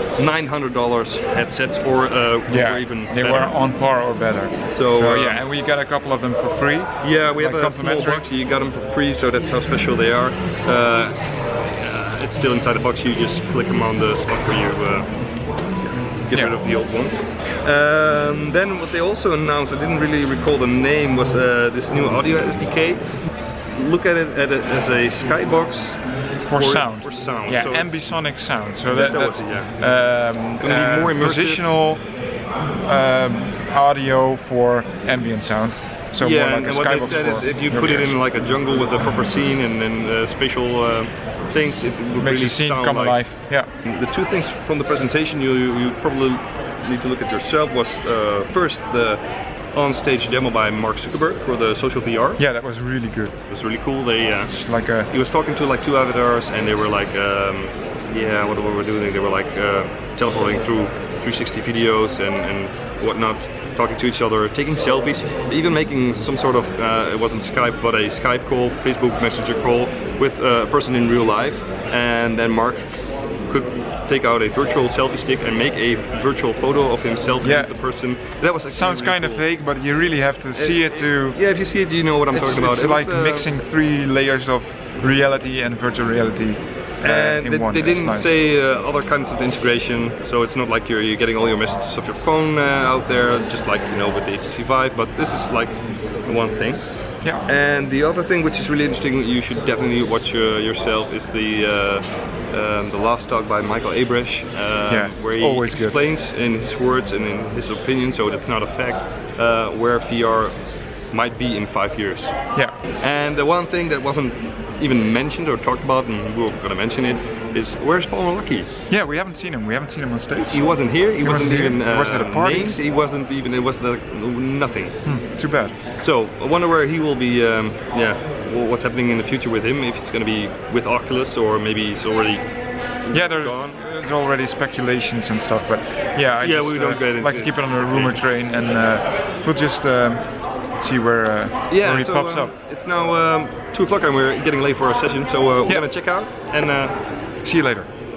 $900 headsets, or, uh, yeah, or even they better. were on par or better. So, uh, yeah, and we got a couple of them for free. Yeah, we have like a small box. You got them for free, so that's how special they are. Uh, uh, it's still inside the box. You just click them on the spot where you uh, get Yeah. rid of the old ones. Um, then what they also announced, I didn't really recall the name, was uh, this new audio SDK. Look at it as a skybox For sound. For sound. Yeah, So ambisonic sound. So That- that, that was that's it, um, gonna be uh, more immersive. positional um, audio for ambient sound. So yeah, more and a what they said is if you put it in like a jungle with a proper scene and then uh, spatial uh, things, it would makes really the scene sound come like alive. Yeah. The two things from the presentation you, you probably need to look at yourself was uh, first the on-stage demo by Mark Zuckerberg for the social VR. Yeah, that was really good. It was really cool. They uh, like a he was talking to like two avatars and they were like, um, yeah, what were we doing? They were like uh, teleporting through 360 videos and, and whatnot, talking to each other, taking selfies, even making some sort of, uh, it wasn't Skype, but a Skype call, Facebook Messenger call with uh, a person in real life. And then Mark could take out a virtual selfie stick and make a virtual photo of himself Yeah. and the person. That was sounds really kind of fake, but you really have to see it to. Yeah, if you see it, you know what I'm It's, talking about. it's It was, like uh, mixing three layers of reality and virtual reality. uh, And in they, one. they didn't nice. say uh, other kinds of integration, so it's not like you're, you're getting all your messages off your phone uh, out there, just like you know with the HTC Vive. But this is like one thing. Yeah. And the other thing which is really interesting, you should definitely watch uh, yourself, is the uh, um, the last talk by Michael Abrash, um, Yeah, where he always good. explains in his words and in his opinion, so that's not a fact, uh, where VR might be in five years. Yeah. And the one thing that wasn't even mentioned or talked about, and we we're gonna mention it, is where's Palmer Luckey? Yeah, we haven't seen him. We haven't seen him on stage. He wasn't here. He, He wasn't, wasn't here? even He wasn't at a party. named. He wasn't even. It was like nothing. Hmm, too bad. So I wonder where he will be. Um, yeah, wh- what's happening in the future with him? If he's gonna be with Oculus or maybe he's already. Yeah, there, Gone. there's already speculations and stuff, but yeah, I Yeah, just, we don't uh, get like to keep it on a rumor train, and uh, we'll just um, see where, uh, Yeah, where he so pops um, up. it's now um, two o'clock and we're getting late for our session, so uh, we're Yeah. gonna check out. And uh, See you later.